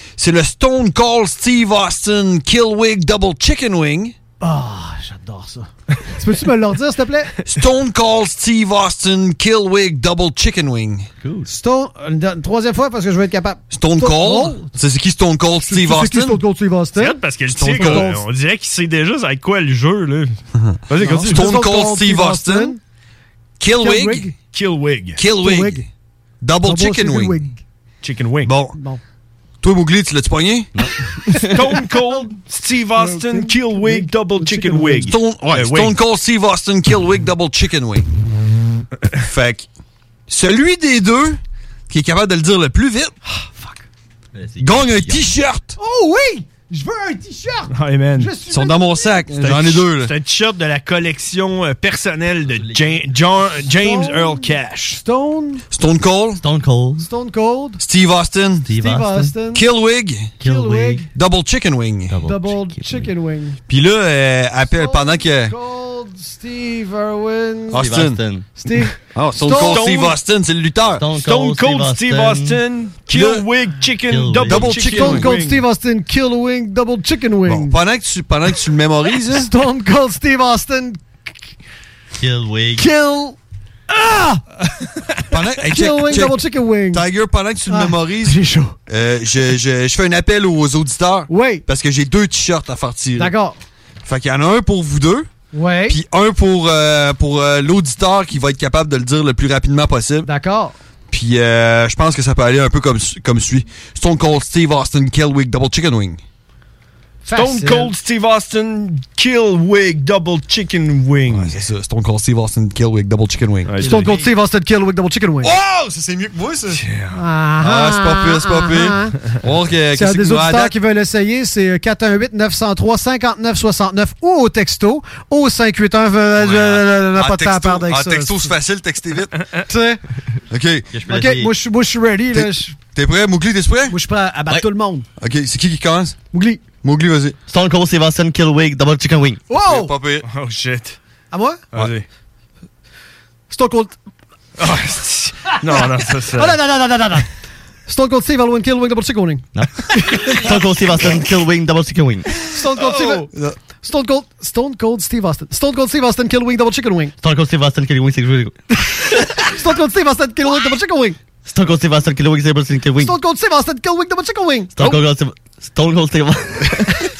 c'est le Stone Cold Steve Austin Killwig Double Chicken Wing. Ah, j'adore ça. tu peux-tu me le redire, s'il te plaît? Stone Cold Steve Austin Killwig Double Chicken Wing. Stone, une, une troisième fois parce que je veux être capable. Stone Cold. C'est c'est qui Stone Cold Tu sais Steve qui Austin? Stone Cold Steve Austin. C'est vrai, parce que je sais Cold. qu'on- on dirait qu'il sait déjà c'est avec quoi le jeu, là. Vas-y, continue. Stone Cold Steve Austin. Killwig. Killwig. Killwig. Killwig. Killwig. Double Chicken Wing. Chicken Wing. Bon, Bon. toi, Bougli, tu l'as-tu pogné? Stone Cold, Steve Austin, Killwig, Double Chicken Wig. Stone, ouais, Euh, Stone wing. Cold Steve Austin Killwig Double Chicken Wing. fait que celui des deux Ah, qui est capable de le dire le plus vite gagne un t-shirt Oh oui! Je veux un t-shirt! Ah, Hey, man. Je suis Ils sont dans mon sac. C'est J'en un- ai deux, là. C'est un t-shirt de la collection euh, personnelle de Ja- John- James Stone. Earl Cash. Stone, Stone Cold, Stone Cold, Stone Cold, Steve Austin, Steve, Steve Austin, Austin, Killwig, Killwig, Double Chicken Wing. Double Chicken, Wing. Puis là, euh, appelle Stone pendant que. Cold, Steve Irwin, Ah, Steve Austin. Austin. Steve. Ah, Stone, Stone- Cold, Steve Austin, c'est le lutteur. Stone Cold Steve Austin, Killwig Chicken, Killwig. Double, Double Chicken, Chicken Stone Cold Wing. Steve Austin, Kill Wing, Double Chicken Bon, Wing. pendant que tu, pendant que tu le mémorises, hein, Stone Cold Steve Austin, Killwig. Kill, Ah! pendant, hey, check, Kill Wing, check. Double Chicken Wing. Tiger, pendant que tu le Ah, mémorises, J'ai chaud. euh, je, je, je fais un appel aux auditeurs Oui, parce que j'ai deux t-shirts à faire tirer. d'accord. Fait qu'il y en a un pour vous deux, Oui, puis un pour, euh, pour euh, l'auditeur qui va être capable de le dire le plus rapidement possible. d'accord. Puis euh, je pense que ça peut aller un peu comme, su- comme suit. Stone Cold Steve Austin Killwig Double Chicken Wing. Stone Facile. Cold Steve Austin, Killwig Double Chicken Wing. Ouais, c'est ça. Stone Cold Steve Austin Killwig Double Chicken Wing. Ouais, Stone Cold Steve Austin, Kill Wing, Double Chicken Wing. Oh! Ça, c'est mieux que moi, ça. Ah, Ah, c'est pas pire, c'est pas pire. On va voir que- S'il y a qu'est-ce que ah. des nous rend à auditeurs date. qui veulent essayer, c'est euh, 418-903-5969 ou au texto, au 581 euh, euh, euh, En pas de temps à Ah, texto- perdre avec en ça. texto, c'est facile, textez vite. Tu sais? OK. Je peux OK, l'essayer. moi je suis- moi, je suis ready. là. T'es- Je- T'es prêt, Mowgli, t'es prêt? Moi, je suis prêt à abattre Ouais. tout le monde. OK, c'est qui qui commence? Mougli. Mowgli, vas-y. Stone Cold Steve Austin, Killwig, Double Chicken Wing. Wow! Pas pire. Oh shit. À moi? Vas-y. Stone Cold. Ah, c'est- non, non, ça, Oh non, ça. non, non, non, non, non. Stone Cold Steve Alwin Kill Wing Double Chicken Wing. Stone Cold Steve Austin, Killwing, Double Chicken Wing. Stone Cold Oh! Steve. Stone Cold. Stone Cold Steve Austin. Stone Cold Steve Austin Kill Wing Double Chicken Wing. Stone Cold Steve Austin, Killwing, c'est que je voulais- Stone Cold Steve Austin Kill Wing Double Chicken Wing. Stone Cold Steve Austin, Killwing, Double Chicken Wing. Stone Cold Steve Austin Kill Wing Double Chicken Wing. Oh. Stone Cold Steve Stone Cold Steve